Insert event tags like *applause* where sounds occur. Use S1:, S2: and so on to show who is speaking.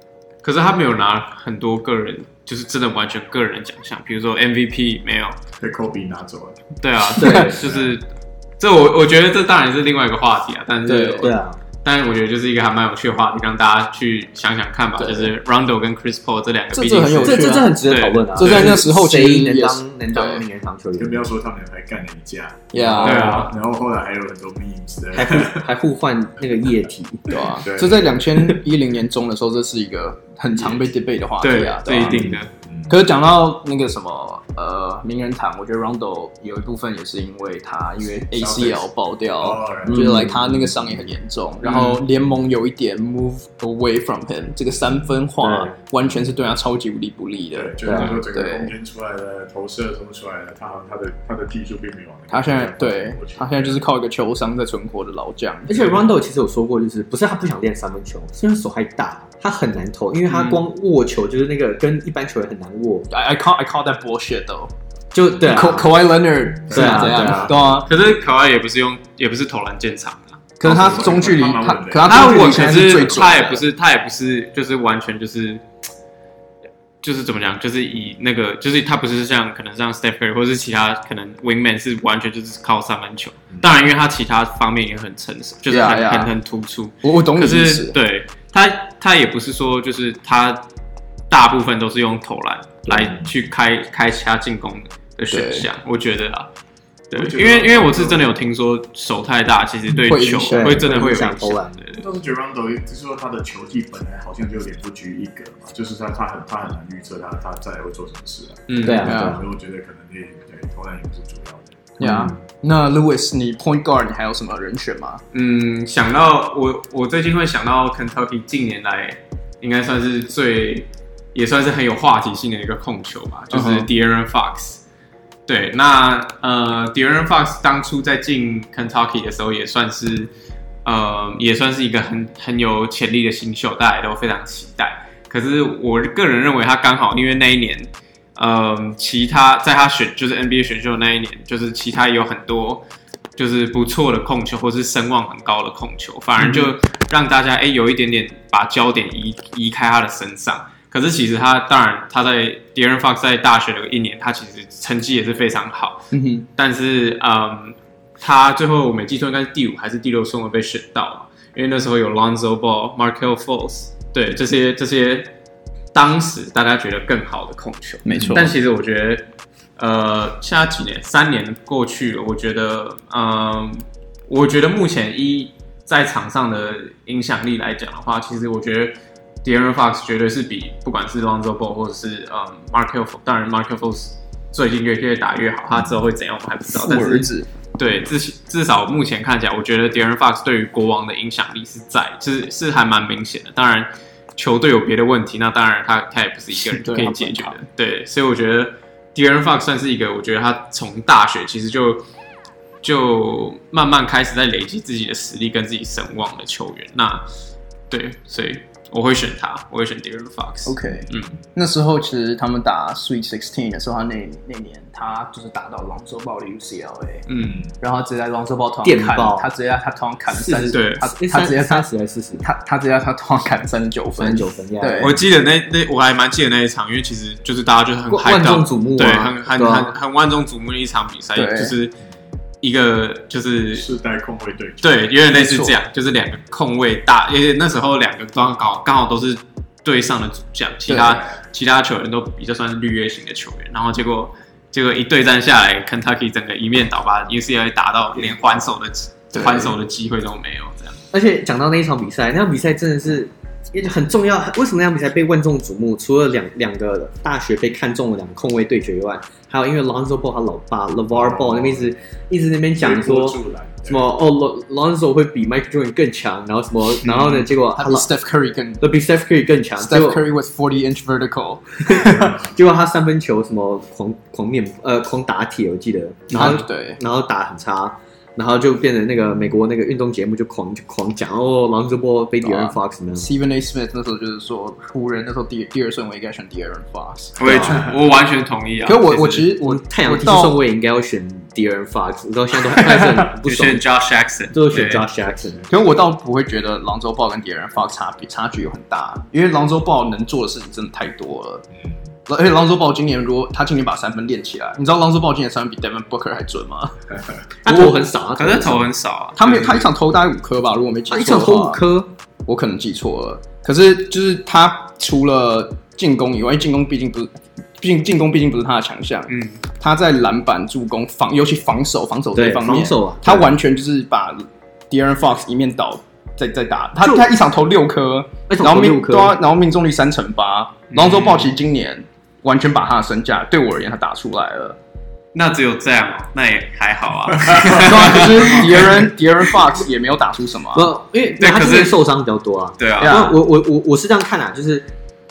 S1: 可是他没有拿很多个人，就是真的完全个人奖项，比如说 MVP 没有。
S2: 被 Kobe 拿走了。
S1: 对啊，
S3: *laughs*
S4: 对
S1: 就是这我我觉得这当然是另外一个话题啊，但是
S3: 对
S4: 对啊，
S1: 但是我觉得就是一个还蛮有趣的话题，让大家去想想看吧。
S3: 对
S1: 就是 Rondo 跟 Chris Paul 这两个
S3: 这
S1: 毕竟
S3: 这很
S1: 是
S3: 有趣
S4: 啊这这这很值得讨论啊！
S3: 对就在那时候其实
S4: 谁能
S3: 也是
S4: 当能当
S3: 对
S4: 名人堂球
S2: 更不
S4: 员？
S2: 要说他们还干了一架，
S3: Yeah
S1: 对啊
S2: 然后后来还有很多 memes
S4: 还
S2: 的，
S4: 互 *laughs* 还互换那个液体，
S3: 对啊吧
S2: 对？
S3: 这在两千一零年中的时候，这是一个很常被 debate 的话题
S1: 对
S3: 啊，
S1: 这
S3: 吧
S1: 一定的。
S2: 嗯，
S3: 可是讲到那个什么呃名人堂，我觉得 Rondo 有一部分也是因为他因为 ACL 爆掉，
S2: 哦，然后
S3: 就是来他那个伤也很严重，然后联盟有一点 move away from him，这个三分化
S4: 对
S3: 完全是对他超级无力不利
S2: 对，
S3: 的。
S2: 就是说整个空间出来了，投射什么出来了，他好像他的他的技术并没有往那个
S3: 他现在
S2: 方向
S3: 对
S2: 过去
S3: 他现在就是靠一个球商在存活的老将，
S4: 而且 Rondo 其实有说过，就是不是他不想练三分球，是因为手太大，他很难投，因为他光握球就是那个跟一般球员很难握，
S3: I I call I call that bullshit though。
S4: 就对啊
S3: Ka-，Kawhi Leonard
S4: 对啊
S3: 怎
S4: 对
S3: 样
S4: 啊
S3: 对啊，
S1: 可是卡哇也不是用，也不是投篮建场的啊、
S3: 可是他中距离
S2: 慢慢
S3: 他，
S2: 稳的
S3: 可是他
S1: 他
S3: 中距
S1: 我
S3: 离现
S1: 可
S3: 在是最
S1: 是
S3: 准的
S1: 他也不是他也不是就是完全就是就是怎么讲，就是以那个就是他不是像可能像 Steph Curry 或是其他可能 Wingman 是完全就是靠三分球。
S3: 嗯
S1: 当然，因为他其他方面也很成熟，就是很
S3: Yeah, yeah
S1: 很很突出。
S3: 我我懂你
S1: 可
S3: 意
S1: 是
S3: 思，
S1: 对他，他也不是说就是他大部分都是用投篮来去开开其他进攻的选项，我觉得啊，对
S2: 我，觉得
S1: 因为因为我是真的有听说手太大，其实对
S3: 会
S1: 球
S3: 影响
S1: 会真的会
S4: 影
S1: 有影响
S4: 响投篮。
S1: 对
S2: 但是 Gerondo 就是说他的球技本来好像就有点不拘一格嘛，就是他他很他很难预测他他再来会做什么事啊，
S1: 嗯，
S4: 对啊，
S3: 对
S4: 对
S3: 啊
S4: 啊
S2: 所以我觉得可能也对投篮也不是主要的，
S4: 嗯
S3: 呀。那 Lewis，你 Point Guard 你还有什么人选吗？
S1: 嗯，想到我我最近会想到 Kentucky 近年来应该算是最也算是很有话题性的一个控球吧，就是
S3: 嗯哼
S1: De'Aaron Fox。对，那呃，De'Aaron Fox 当初在进 Kentucky 的时候，也算是呃，也算是一个很很有潜力的新秀，大家也都非常期待。可是我个人认为，他刚好因为那一年，呃，其他在他选就是 NBA 选秀那一年，就是其他也有很多就是不错的控球，或是声望很高的控球，反而就让大家哎、有一点点把焦点移移开他的身上。可是其实他当然他在 De'Aaron Fox 在大学的一年，他其实成绩也是非常好，
S3: 嗯哼，
S1: 但是嗯，他最后我没记错，应该是第五还是第六顺位被选到嘛，因为那时候有 Lonzo Ball、Markel Fultz，对这些这些当时大家觉得更好的控球，
S3: 没错
S1: 但其实我觉得，呃，现在几年三年过去了，我觉得，嗯，我觉得目前一在场上的影响力来讲的话，其实我觉得 De'Aaron Fox 绝对是比不管是 Lonzo Ball 或者是嗯 Markel，Fultz，当然 Markel Fultz 最近越越打越好，他之后会怎样我们还不知道，
S3: 我
S1: 但
S3: 儿
S1: 是
S3: 子，
S1: 对，至至少目前看起来，我觉得 De'Aaron Fox 对于国王的影响力是在，是是还蛮明显的。当然，球队有别的问题，那当然他他也不是一个人
S3: 对
S1: 可以
S3: 他不
S1: 解
S3: 能
S1: 决
S3: 扛
S1: 的。对，所以我觉得 De'Aaron Fox 算是一个，我觉得他从大学其实就就慢慢开始在累积自己的实力跟自己声望的球员。那对，所以我会选他，我会选 De'Aaron Fox。
S3: OK，
S1: 嗯，
S3: 那时候其实他们打 Sweet Sixteen 的时候，他那那年他就是打到朗州暴的 UCLA，
S1: 嗯，
S3: 然后他直接在朗州暴头上
S4: 电
S3: 砍
S4: 爆，
S3: 他直接在他头上砍了
S4: 四
S3: 三
S4: 十
S3: 十，
S1: 对
S3: 他
S4: 诶
S3: 他直接
S4: 三
S3: 他
S4: 三十还是四十？
S3: 他他直接在他头上砍了三十九
S4: 三
S3: 分
S4: 十，九分，呀
S3: 对
S1: 我记得那那我还蛮记得那一场，因为其实就是大家就很
S4: 万
S1: high
S4: 万众瞩目啊
S1: 对，很很
S4: 对啊
S1: 很很万众瞩目的一场比赛，
S3: 对
S1: 就是一个就是
S2: 世代控卫对决，
S1: 对，有点类似
S3: 没错
S1: 这样，就是两个控卫大，因为那时候两个刚好刚好都是队上的主将，其他其他球员都比较算是绿叶型的球员，然后结果结果一对战下来，Kentucky 整个一面倒，把 UCLA 打到连还手的
S3: 对
S1: 还手的机会都没有，这样
S4: 而且讲到那一场比赛，那场比赛真的是也很重要。为什么那场比赛被万众瞩目？除了两两个大学被看中的两个控卫对决以外，还有因为 Lonzo Ball 他老爸 LeVar Ball 那边一直一直那边讲说什么哦 Lon Lonzo 会比 Michael Jordan 更强，然后什么，然后呢，结果
S3: 嗯
S4: 他
S3: 他比 Steph Curry 更
S4: 比 Steph Curry 更强，结
S3: Steph
S4: 果
S3: Curry with forty inch vertical，
S4: 结果他三分球什么狂狂面呃狂打铁，我记得，然后
S3: 他对
S4: 然后打很差，然后就变成那个美国那个运动节目就狂就狂讲哦，Lonzo Ball 被 Deron
S3: 啊
S4: Fox 怎么样？
S3: Stephen A Smith 那时候就是说，湖人那时候第第二顺位应该选 De'Aaron Fox。
S1: 我也觉得我完全同意啊。
S3: 可我我
S1: 实
S3: 其实我
S4: 太阳
S3: 我
S4: 第四顺
S3: 到
S4: 位应该要选 Deron Fox，你知道现在都还是
S1: *laughs*
S4: 很不
S1: 就
S4: 爽，
S1: 选 Josh Jackson，
S4: 就是选
S1: 对
S4: Josh Jackson。
S3: 可是我倒不会觉得狼州豹跟 De'Aaron Fox 差别差距有很大，因为狼州豹能做的事情真的太多了。
S4: 嗯
S3: 而且狼州豹今年如果他今年把三分练起来，你知道狼州豹今年三分比 Devin Booker 还准吗？
S4: 他投很少，
S1: 可是投很少啊。
S3: 他没有，
S1: 对
S3: 他一场投大概五颗吧，如果我没记错
S4: 嗯他
S3: 的
S4: 一
S3: 话。
S4: 场投五颗，
S3: 我可能记错了。可是就是他除了进攻以外，因为进攻毕竟不是，毕竟进攻毕竟不是他的强项。
S1: 嗯，
S3: 他在篮板、助攻、防，尤其防守、防守这
S4: 对
S3: 一方面，
S4: 防守啊
S3: 他
S4: 对
S3: 完全就是把 Deron Fox 一面倒，再再打他，
S4: 就
S3: 他一场投六颗，
S4: 一场
S3: 然后
S4: 投六
S3: 命
S4: 颗
S3: 对啊，然后命中率三成八。然后周
S1: 嗯
S3: 报其实今年完全把他的身价，对我而言他打出来
S4: *laughs*
S3: 了。
S1: 那只有这样哦，那也还好
S3: *laughs*
S1: 啊。
S3: 对啊，可是 Deron Deron Fox 也没有打出什么啊、
S4: 不，因为
S1: 对
S4: 他
S1: 可
S4: 今
S1: 是
S4: 年受伤比较多啊。
S1: 对啊，
S3: Yeah
S4: 那我我我我是这样看啊，就是